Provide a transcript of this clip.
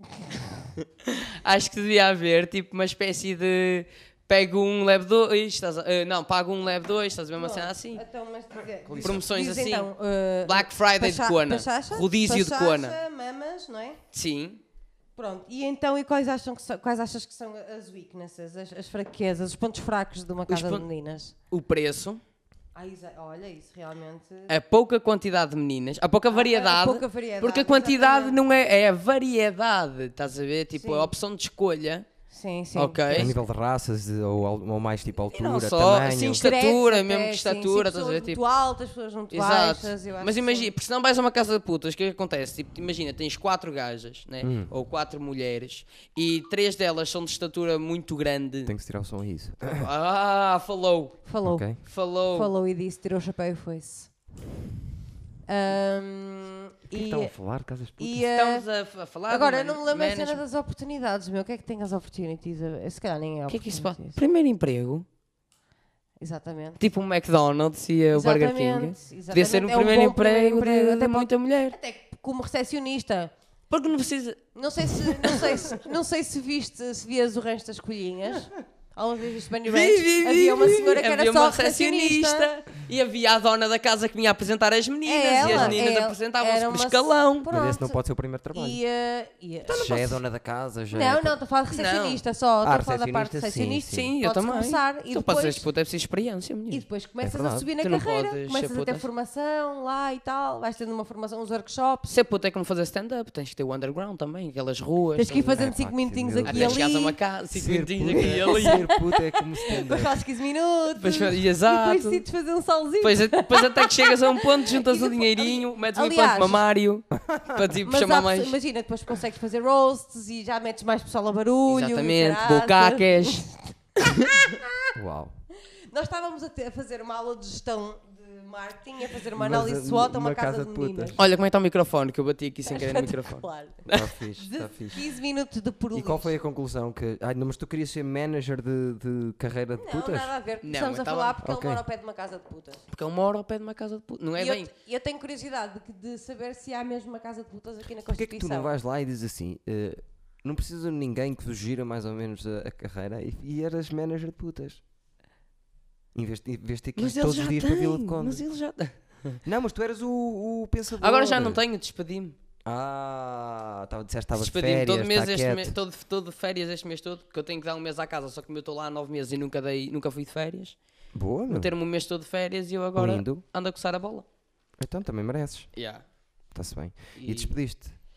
acho que devia haver tipo uma espécie de pego um, leve dois, estás a- eh, não, pago um, leve dois, estás a ver uma cena assim? Então, mas dizer- licença. Promoções diz assim. então, eh, Black Friday de pacha- Coana, pachacha? rodízio de Pachacha, Coana. mamas, não é? Sim. Pronto, e então, e quais, acham que são- quais achas que são as weaknesses, as, as fraquezas, os pontos fracos de uma casa pon- de meninas? O preço. Ah, exa- olha, isso realmente. A É pouca quantidade de meninas, a pouca variedade. Ah, é pouca variedade, porque a quantidade exatamente. não é. É a variedade, estás a ver? Tipo, Sim. a opção de escolha. Sim, sim. A Ok. nível de raças de- ou, al- ou mais tipo E não altura, só, assim, tamanho. sim, Cresce estatura, até, mesmo que é, sim, estatura, estás sim, a ver? pessoas Tipo, muito altas, pessoas muito Exato. baixas. Eu acho Mas que imagina, sim. porque senão vais a uma casa de putas, o que é que acontece? Tipo, imagina, tens quatro gajas, né? Hum. Ou quatro mulheres, e três delas são de estatura muito grande. é Tem que se tirar o som a isso. Ah, falou. Falou. Ok? Falou. Falou e disse, tirou o chapéu e foi-se. Ahm, E e estão a falar, casas putas? e, ah, Estamos a f- a falar. agora, eu de não me lembro a man- cena das oportunidades, meu. O que é que tem as oportunidades? Eu, Se calhar nem é O que é que isso pode? oportunidades. Primeiro emprego, Exatamente. tipo um McDonald's e o Burger King. Exatamente, Podia ser um exatamente. É primeiro bom primeiro emprego de, até de pode- muita mulher. Até que como recepcionista. Porque não precisa. Não sei se, não sei se, não sei se viste, se vias o rancho das colhinhas. Algumas vezes viste Bunny Ranch. Vi, vi, vi, havia uma vi. senhora que era Havia só uma recepcionista e havia a dona da casa que vinha apresentar as meninas É e ela, as meninas é ela. apresentavam-se Era por uma- escalão. Mas esse não Pronto. pode ser o primeiro trabalho. E, eh, e- Tá já é dona da casa, já é- Não, não, estou a falar de recepcionista só. Estou Ah, a falar da parte de recepcionista, sim, recepcionista. Sim, eu Podes também. começar e tu depois- podes ser puta, é preciso experiência, E menino. depois começas a É verdade. subir na Tu não carreira, podes começas ser a ter puta. formação lá e tal, vais tendo uma formação, uns workshops, Ser puta é como fazer stand-up, tens que ter o underground também, aquelas ruas. tens que ir estás É, fazendo pá, 5 que minutinhos medo. a ver? aqui e Até chegares a uma ali, casa, cinco Ser minutinhos puta, aqui e ali. ser puta é como depois stand-up. fazes 15 minutos, Depois e fazes depois exato. decides fazer um salzinho. Depois, depois até que chegas a um ponto, juntas E o depois- dinheirinho, metes um aliás- implante mamário para tipo Mas chamar há pessoas- mais. imagina, depois consegues fazer roasts e já metes mais pessoal a barulho. e o Exatamente, caraças. bocacas. Uau. Nós estávamos a, ter- a fazer uma aula de gestão de marketing, a fazer uma Mas, análise eh, SWOT a uma numa casa, casa de de putas. meninas. Olha como é que está o microfone, que eu bati aqui sem querer no microfone. Claro. Está tá fixe, está De fixe. 15 minutos de por E qual foi a conclusão? Que, ai, não, mas tu querias ser manager de, de carreira de Não, putas? nada a ver. Não, então Começamos eu a tava- falar porque Ok. ele mora ao pé de uma casa de putas. Porque é uma hora ao pé de uma casa de puta. Não é e eu, bem. te- eu tenho curiosidade de, de saber se há mesmo uma casa de putas aqui na Porquê é que tu Constituição. não vais lá e dizes assim? eh, não precisa de ninguém que vos gira mais ou menos a, a carreira e, e eras manager de putas. Em vez de em vez de ter que ir Mas ele todos já os dias tem, para Vila de Conde. Mas ele já tem. Não, mas tu eras o, o pensador. Agora já não tenho, despedi-me. Ah, tava, disseste que estava de Despedi-me férias, todo mês tá este quieto. mês, todo, todo férias este mês todo, que eu tenho que dar um mês à casa, só que como eu estou lá há nove meses e nunca dei, nunca fui de férias. Boa, Vou meu. ter um mês todo de férias e eu agora Hum. Lindo. ando a coçar a bola. Então também mereces. Yeah. Está-se bem. E, E- despediste.